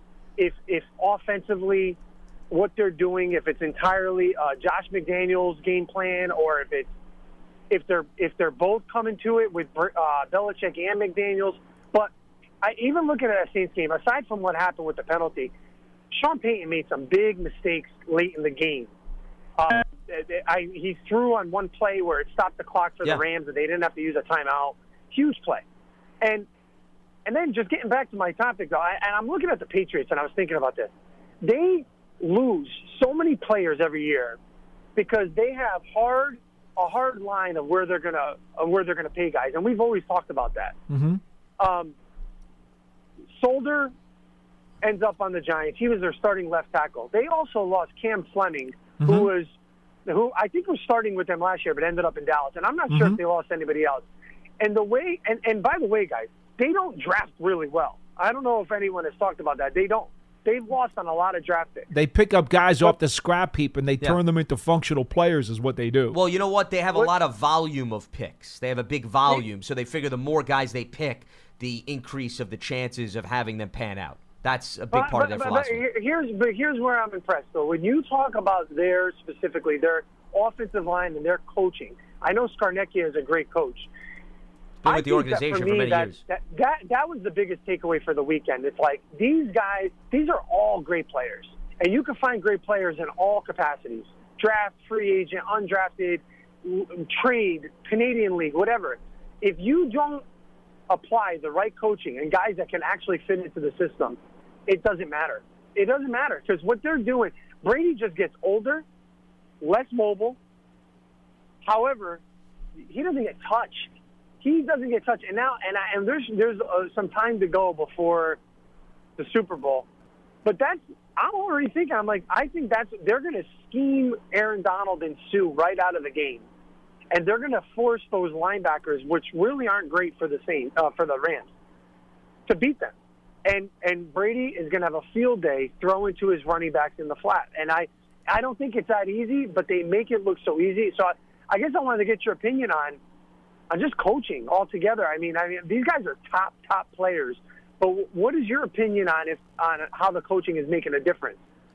if if offensively what they're doing, if it's entirely uh, Josh McDaniels' game plan or if it's if they're if they're both coming to it with uh, Belichick and McDaniels. But I even looking at that Saints game, aside from what happened with the penalty, Sean Payton made some big mistakes late in the game. Uh, I, he threw on one play where it stopped the clock for Yeah. the Rams, and they didn't have to use a timeout. Huge play, and and then just getting back to my topic though, I, and I'm looking at the Patriots, and I was thinking about this. They lose so many players every year because they have hard a hard line of where they're gonna of where they're gonna pay guys, and we've always talked about that. Mhm. Um, Solder ends up on the Giants. He was their starting left tackle. They also lost Cam Fleming, who was who I think was starting with them last year, but ended up in Dallas. And I'm not sure if they lost anybody else. And the way and and by the way, guys, they don't draft really well. I don't know if anyone has talked about that. They don't. They've lost on a lot of draft picks. They pick up guys off the scrap heap and they Yeah. turn them into functional players, is what they do. Well, you know what? They have a lot of volume of picks. They have a big volume, so they figure the more guys they pick, the increase of the chances of having them pan out. That's a big But- part but- of their but- philosophy. But here's but here's where I'm impressed though. When you talk about their specifically their offensive line and their coaching, I know Scarnecchia is a great coach. Been I with the organization for, for me, many that, years. That, that that was the biggest takeaway for the weekend. It's like these guys, these are all great players, and you can find great players in all capacities: draft, free agent, undrafted, trade, Canadian League, whatever. If you don't apply the right coaching and guys that can actually fit into the system, it doesn't matter. It doesn't matter because what they're doing, Brady just gets older, less mobile. However, he doesn't get touched. He doesn't get touched, and now and I, and there's there's uh, some time to go before the Super Bowl, but that's I'm already thinking. I'm like I think that's they're going to scheme Aaron Donald and Suh right out of the game, and they're going to force those linebackers, which really aren't great for the Saints, uh, for the Rams, to beat them. And and Brady is going to have a field day throwing to his running backs in the flat, and I I don't think it's that easy, but they make it look so easy. So I, I guess I wanted to get your opinion on just coaching altogether. I mean, I mean these guys are top top players, but what is your opinion on if on how the coaching is making a difference